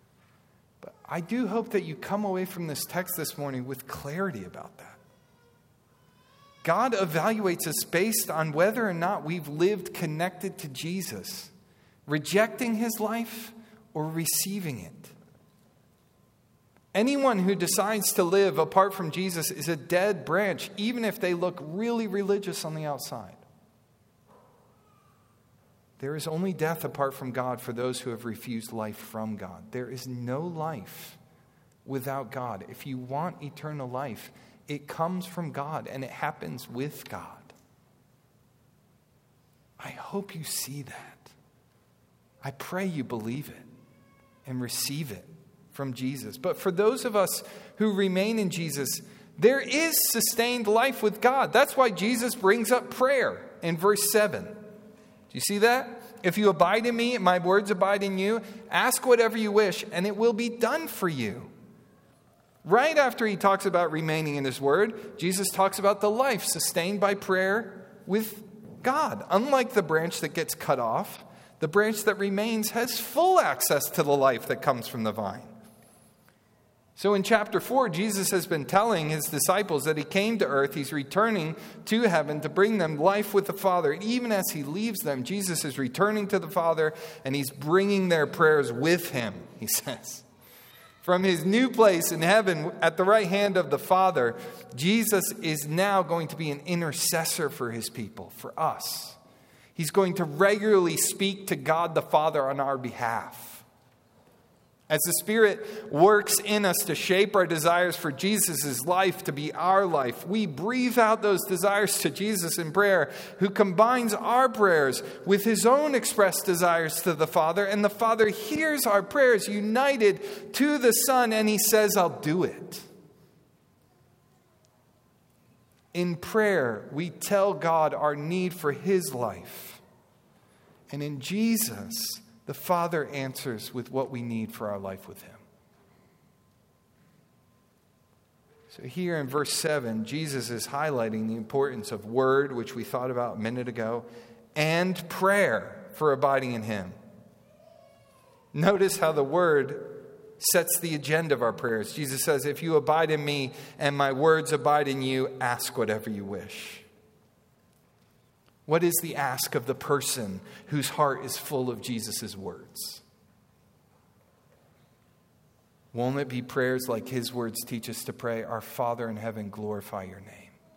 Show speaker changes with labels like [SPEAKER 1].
[SPEAKER 1] But I do hope that you come away from this text this morning with clarity about that. God evaluates us based on whether or not we've lived connected to Jesus, rejecting his life or receiving it. Anyone who decides to live apart from Jesus is a dead branch, even if they look really religious on the outside. There is only death apart from God for those who have refused life from God. There is no life without God. If you want eternal life, it comes from God and it happens with God. I hope you see that. I pray you believe it and receive it from Jesus. But for those of us who remain in Jesus, there is sustained life with God. That's why Jesus brings up prayer in verse 7. Do you see that? If you abide in me my words abide in you, ask whatever you wish, and it will be done for you. Right after he talks about remaining in his word, Jesus talks about the life sustained by prayer with God. Unlike the branch that gets cut off, the branch that remains has full access to the life that comes from the vine. So in chapter 4, Jesus has been telling his disciples that he came to earth, he's returning to heaven to bring them life with the Father. And even as he leaves them, Jesus is returning to the Father and he's bringing their prayers with him, he says. From his new place in heaven at the right hand of the Father, Jesus is now going to be an intercessor for his people, for us. He's going to regularly speak to God the Father on our behalf. As the Spirit works in us to shape our desires for Jesus' life to be our life, we breathe out those desires to Jesus in prayer, who combines our prayers with his own expressed desires to the Father. And the Father hears our prayers united to the Son, and he says, I'll do it. In prayer, we tell God our need for his life. And in Jesus, the Father answers with what we need for our life with Him. So, here in verse 7, Jesus is highlighting the importance of word, which we thought about a minute ago, and prayer for abiding in Him. Notice how the word sets the agenda of our prayers. Jesus says, If you abide in me and my words abide in you, ask whatever you wish. What is the ask of the person whose heart is full of Jesus' words? Won't it be prayers like his words teach us to pray? Our Father in heaven, glorify your name.